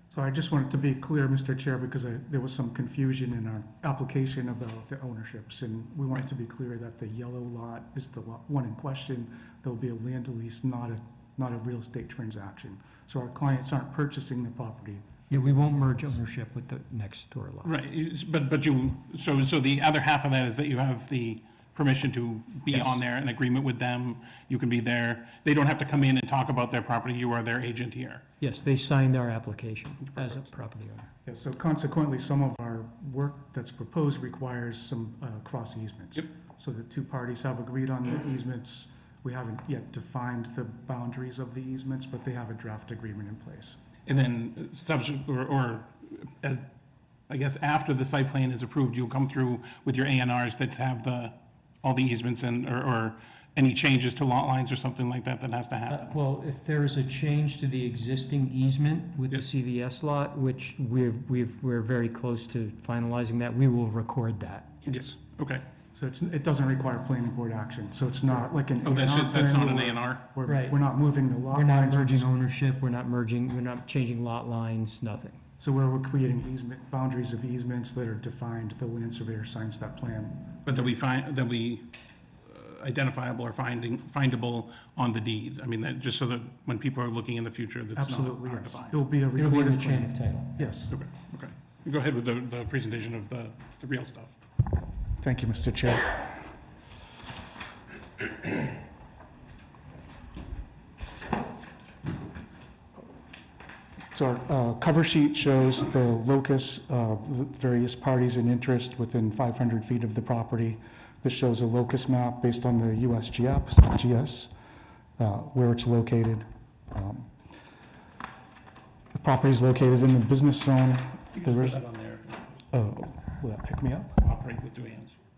So I just wanted to be clear, Mr. Chair, because I- there was some confusion in our application about the ownerships. And we wanted to be clear that the yellow lot is the lo- one in question. There'll be a land lease, not a, not a real estate transaction. So our clients aren't purchasing the property. Yeah, we won't merge ownership with the next door lot. right, it's- but, but you, so, so the other half of that is that you have the permission to be Yes. on there, an agreement with them, you can be there, they don't have to come in and talk about their property, you are their agent here. Yes, they signed our application as a property owner. Yeah, so consequently, some of our work that's proposed requires some uh, cross easements. Yep. Mm-hmm. So the two parties have agreed on the easements. We haven't yet defined the boundaries of the easements, but they have a draft agreement in place. And then subsequent, or, or, uh, I guess after the site plan is approved, you'll come through with your A and Rs that have the, all the easements and, or, or any changes to lot lines or something like that that has to Uh, happen. Well, if there is a change to the existing easement with the Yep. CVS lot, which we've, we've, we're very close to finalizing that, we will record that. Yes, okay. So it's, it doesn't require planning board action, so it's not like an. Oh, that's, it, that's not an A plan and R? where We're, Right. we're not moving the lot We're not lines, we're merging just, ownership, we're not merging, we're not changing lot lines, nothing. so where we're creating easement, boundaries of easements that are defined, the land surveyor signs that plan. But that we find, that we uh, identifiable or finding, findable on the deed. I mean, that, just so that when people are looking in the future, that's not Absolutely, hard to yes. find. It'll be a It'll be in recorded the chain plan. of title. Yes, Okay, okay. Go ahead with the, the presentation of the, the real stuff. thank you, Mr. Chair. So our uh, cover sheet shows the locus of the various parties in interest within 500 feet of the property. This shows a locus map based on the USGS, GS, uh, where it's located. Um, The property is located in the business zone. You can There put can put is- that on there, Oh, will that pick me up? operate with two hands.